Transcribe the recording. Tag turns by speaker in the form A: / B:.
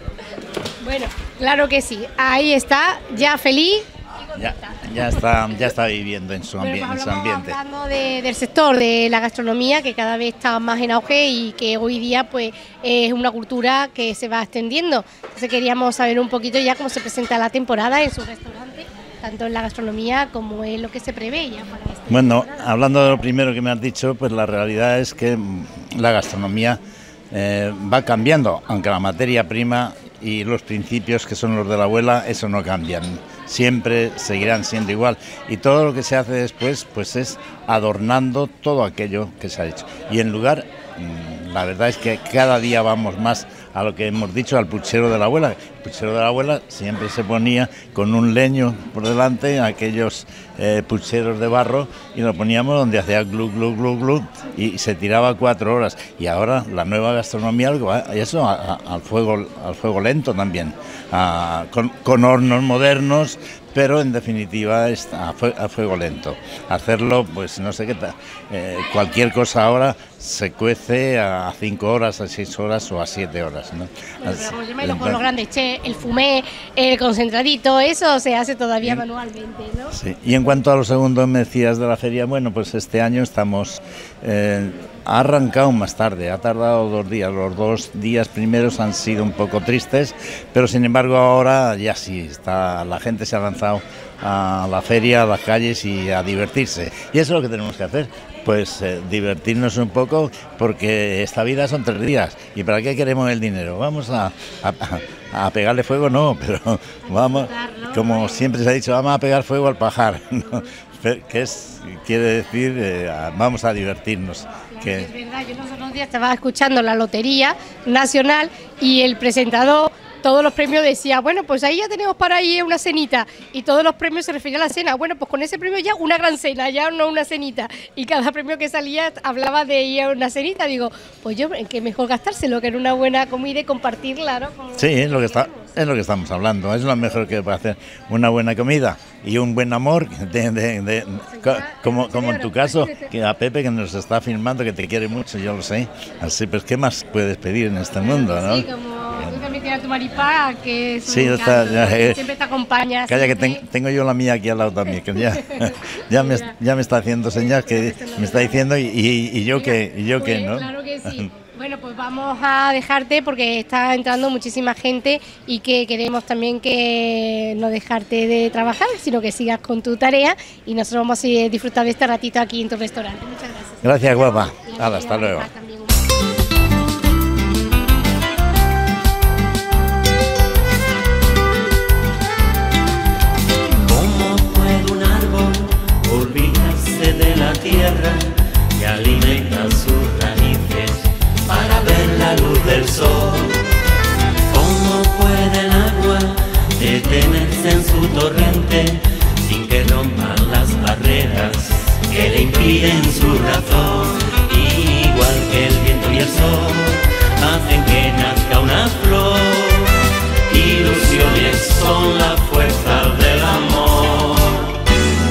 A: Bueno, claro que sí. Ahí está, ya feliz.
B: Ya, ya, está, ya está viviendo en su, ambi en su ambiente.
A: Hablando de, del sector de la gastronomía que cada vez está más en auge y que hoy día pues es una cultura que se va extendiendo. Entonces queríamos saber un poquito ya cómo se presenta la temporada en su restaurante, tanto en la gastronomía como en lo que se prevé ya para este
B: Bueno, temporada. hablando de lo primero que me has dicho, pues la realidad es que la gastronomía eh, va cambiando, aunque la materia prima y los principios que son los de la abuela, eso no cambian. Siempre seguirán siendo igual. Y todo lo que se hace después, pues es adornando todo aquello que se ha hecho. Y en lugar, la verdad es que cada día vamos más a lo que hemos dicho, al puchero de la abuela. El puchero de la abuela siempre se ponía con un leño por delante, aquellos eh, pucheros de barro, y lo poníamos donde hacía glu, glu, glu, glu, y se tiraba cuatro horas. Y ahora la nueva gastronomía, eso, al fuego, al fuego lento también, a, con, hornos modernos, pero en definitiva está a fuego lento. Hacerlo, pues no sé qué tal, eh, cualquier cosa ahora se cuece a 5 horas, a 6 horas o a 7 horas. ¿no?
A: Con los grandes che, el fumé, el concentradito, eso se hace todavía y, manualmente. ¿no?
B: Sí. Y en cuanto a los segundos me decías de la feria, bueno, pues este año estamos... Eh, ha arrancado más tarde, ha tardado dos días. Los dos días primeros han sido un poco tristes, pero sin embargo ahora ya sí, está, la gente se ha lanzado a la feria, a las calles y a divertirse. Y eso es lo que tenemos que hacer, pues eh, divertirnos un poco porque esta vida son tres días. ¿Y para qué queremos el dinero? Vamos a, a, a pegarle fuego, no, pero vamos, como siempre se ha dicho, vamos a pegar fuego al pajar. ¿no? que es, quiere decir, eh, vamos a divertirnos. Que...
A: Es verdad, yo los otros días estaba escuchando la Lotería Nacional y el presentador todos los premios decía, bueno, pues ahí ya tenemos para ir una cenita. Y todos los premios se referían a la cena. Bueno, pues con ese premio ya una gran cena, ya no una cenita. Y cada premio que salía hablaba de ir a una cenita. Digo, pues yo, que mejor gastárselo que en una buena comida y compartirla, ¿no?
B: sí, es lo que está. Es lo que estamos hablando, es lo mejor que puede hacer una buena comida y un buen amor, como, como en tu caso, que a Pepe que nos está filmando, que te quiere mucho, yo lo sé. Así, pues, ¿qué más puedes pedir en este mundo, no?
A: A tu maripá, que,
B: sí, está,
A: eh, siempre te acompaña.
B: Calla, que tengo yo la mía aquí al lado también, que ya, ya, me, ya me está haciendo señas, que me está diciendo y, y, yo que, y yo que,
A: pues,
B: ¿no?
A: Claro que sí. Bueno, pues vamos a dejarte porque está entrando muchísima gente y que queremos también que no dejarte de trabajar, sino que sigas con tu tarea y nosotros vamos a disfrutar de este ratito aquí en tu restaurante. Muchas gracias.
B: Gracias, guapa. hasta luego.
C: ¿Cómo de la tierra y alimenta sus raíces? para ver la luz del sol. ¿Cómo puede el agua detenerse en su torrente sin que rompan las barreras que le impiden su razón?